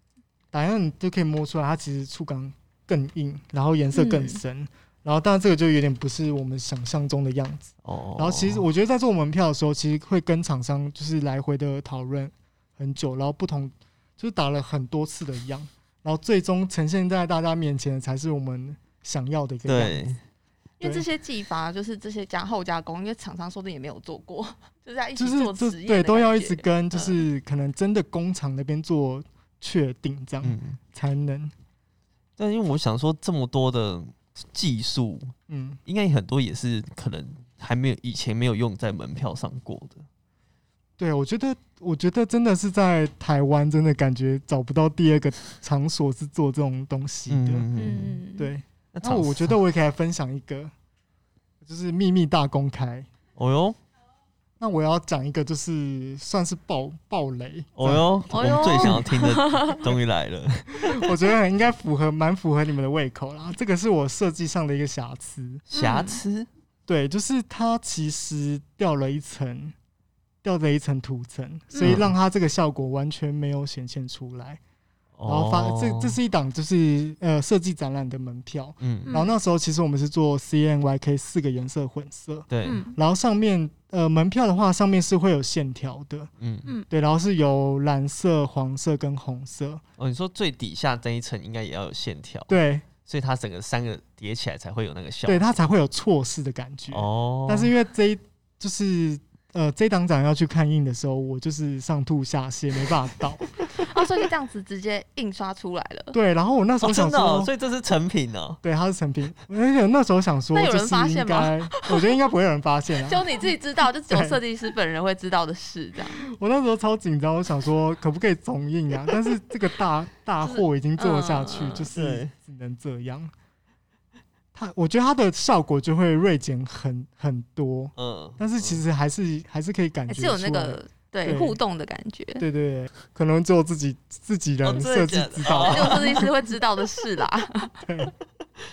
打样你就可以摸出来，它其实触感更硬，然后颜色更嗯深。然后，当然这个就有点不是我们想象中的样子。哦，然后其实我觉得在做门票的时候，其实会跟厂商就是来回的讨论很久，然后不同就是打了很多次的样，然后最终呈现在大家面前的才是我们想要的一个样对子。因为对这些技法就是这些加后加工，因为厂商说不定也没有做过，就是在一就起是做这实验的感觉，嗯对都要一直跟就是可能真的工厂那边做确定，这样、嗯，才能但因为我想说这么多的技术，嗯应该很多也是可能还没有以前没有用在门票上过的。对我觉得我觉得真的是在台湾真的感觉找不到第二个场所是做这种东西的，嗯，嗯，对。那那我觉得，我也可以来分享一个，就是秘密大公开。哦哟，那我要讲一个，就是算是爆爆雷，哦哟，我哦们哟最想要听的终于来了。我觉得很应该符合，蛮符合你们的胃口啦。这个是我设计上的一个瑕疵， 瑕疵，对，就是它其实掉了一层，掉了一层涂层，所以嗯让它这个效果完全没有显现出来。然后发哦这这，是一档就是呃设计展览的门票，嗯，然后那时候其实我们是做 CNYK 四个颜色混色，对，嗯然后上面呃门票的话，上面是会有线条的，嗯，嗯，对，然后是有蓝色、黄色跟红色，哦，你说最底下这一层应该也要有线条，对所以它整个三个叠起来才会有那个效对，它才会有错视的感觉。哦，但是因为这一就是呃这一档展要去看印的时候，我就是上吐下泻，没办法倒。哦，所以就这样子直接印刷出来 了。对，然后我那时哦候想真的说，哦，所以这是成品哦。对，它是成品，而且那时候想说那有就人是发应现该吗，我觉得应该不会有人发现 啊。就你自己知道，就只有对设计师本人会知道的事，这样。我那时候超紧张，我想说可不可以重印啊？但是这个 大大货已经做下去，嗯就是对只能这样。它，我觉得它的效果就会锐减很很多，嗯，但是其实实还是还是可以感还觉是哎有那出来。欸个对对互动的感觉， 对对对，可能只有自己自己人设计知道吧，只有设计师会知道的事啦。